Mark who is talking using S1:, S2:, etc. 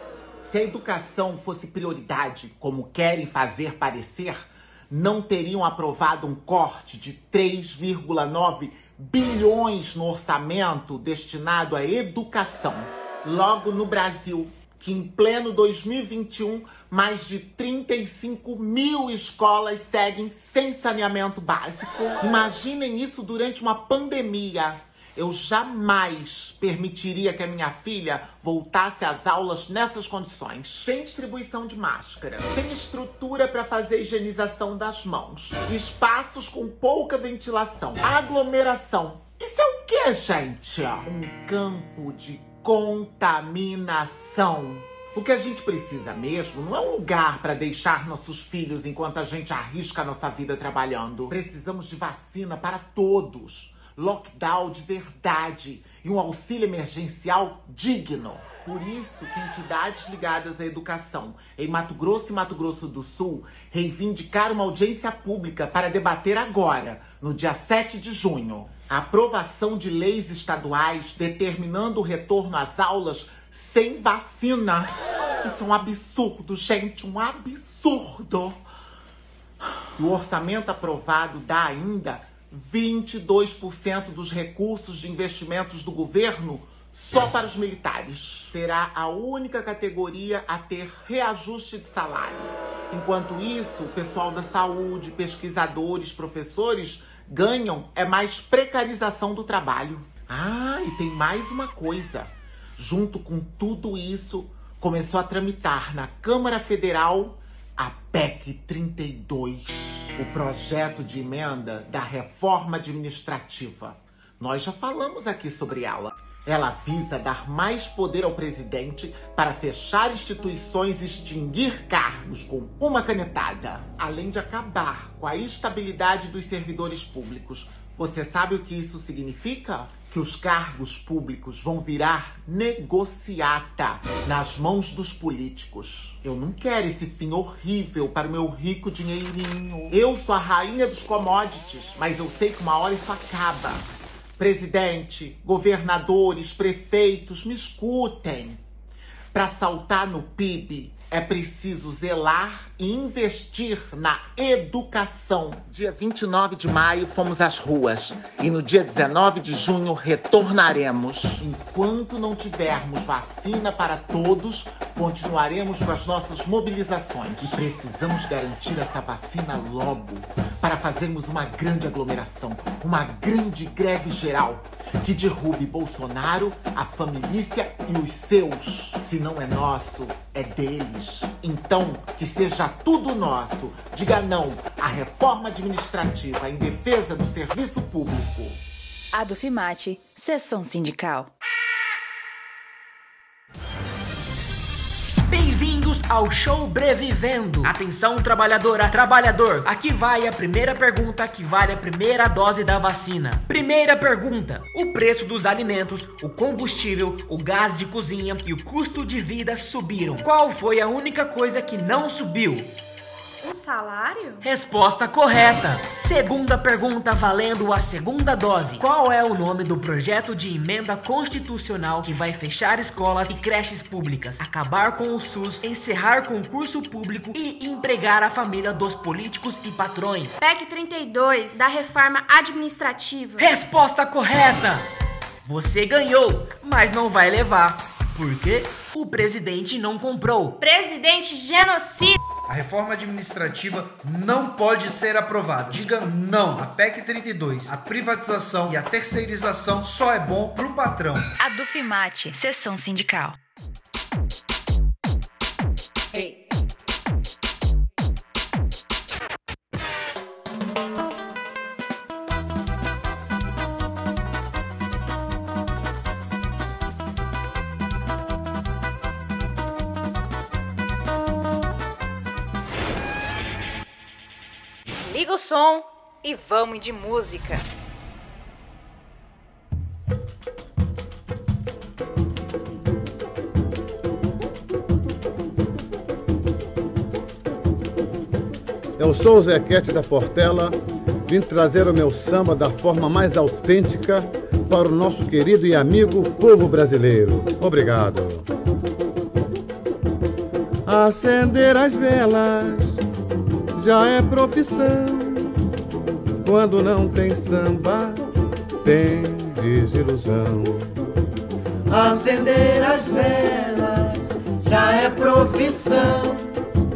S1: Se a educação fosse prioridade, como querem fazer parecer, não teriam aprovado um corte de 3,9 bilhões no orçamento destinado à educação. Logo no Brasil, que em pleno 2021, mais de 35 mil escolas seguem sem saneamento básico. Imaginem isso durante uma pandemia. Eu jamais permitiria que a minha filha voltasse às aulas nessas condições, sem distribuição de máscara, sem estrutura para fazer higienização das mãos, espaços com pouca ventilação, aglomeração. Isso é o que, gente? Um campo de contaminação. O que a gente precisa mesmo não é um lugar para deixar nossos filhos enquanto a gente arrisca a nossa vida trabalhando. Precisamos de vacina para todos lockdown de verdade e um auxílio emergencial digno. Por isso que entidades ligadas à educação em Mato Grosso e Mato Grosso do Sul reivindicaram uma audiência pública para debater agora, no dia 7 de junho, a aprovação de leis estaduais determinando o retorno às aulas sem vacina. Isso é um absurdo, gente, um absurdo. E o orçamento aprovado dá ainda 22% dos recursos de investimentos do governo só para os militares. Será a única categoria a ter reajuste de salário. Enquanto isso, o pessoal da saúde, pesquisadores, professores ganham é mais precarização do trabalho. Ah, e tem mais uma coisa. Junto com tudo isso, começou a tramitar na Câmara Federal a PEC 32, o projeto de emenda da reforma administrativa. Nós já falamos aqui sobre ela. Ela visa dar mais poder ao presidente para fechar instituições e extinguir cargos com uma canetada, além de acabar com a estabilidade dos servidores públicos. Você sabe o que isso significa? que os cargos públicos vão virar negociata nas mãos dos políticos. Eu não quero esse fim horrível para o meu rico dinheirinho. Eu sou a rainha dos commodities, mas eu sei que uma hora isso acaba. Presidente, governadores, prefeitos, me escutem. Para saltar no PIB, é preciso zelar e investir na educação. Dia 29 de maio fomos às ruas e no dia 19 de junho retornaremos. Enquanto não tivermos vacina para todos, continuaremos com as nossas mobilizações. E precisamos garantir essa vacina logo para fazermos uma grande aglomeração, uma grande greve geral que derrube Bolsonaro, a família e os seus. Se não é nosso, é deles. Então, que seja tudo nosso. Diga não à reforma administrativa em defesa do serviço público.
S2: Adufimate, sessão sindical.
S3: Bem-vindos ao show Brevivendo. Atenção, trabalhadora, trabalhador. Aqui vai a primeira pergunta que vale a primeira dose da vacina. Primeira pergunta: o preço dos alimentos, o combustível, o gás de cozinha e o custo de vida subiram. Qual foi a única coisa que não subiu?
S4: O salário?
S3: Resposta correta. Segunda pergunta valendo a segunda dose. Qual é o nome do projeto de emenda constitucional que vai fechar escolas e creches públicas, acabar com o SUS, encerrar concurso público e empregar a família dos políticos e patrões?
S4: PEC 32 da reforma administrativa.
S3: Resposta correta. Você ganhou, mas não vai levar. Por quê? O presidente não comprou.
S4: Presidente genocida.
S5: A reforma administrativa não pode ser aprovada. Diga não. A PEC 32, a privatização e a terceirização só é bom pro patrão.
S2: A Dufimate, sessão sindical. Som e vamos de música.
S6: Eu sou o Zequete da Portela, vim trazer o meu samba da forma mais autêntica para o nosso querido e amigo povo brasileiro. Obrigado. Acender as velas já é profissão. Quando não tem samba, tem desilusão.
S7: Acender as velas já é profissão.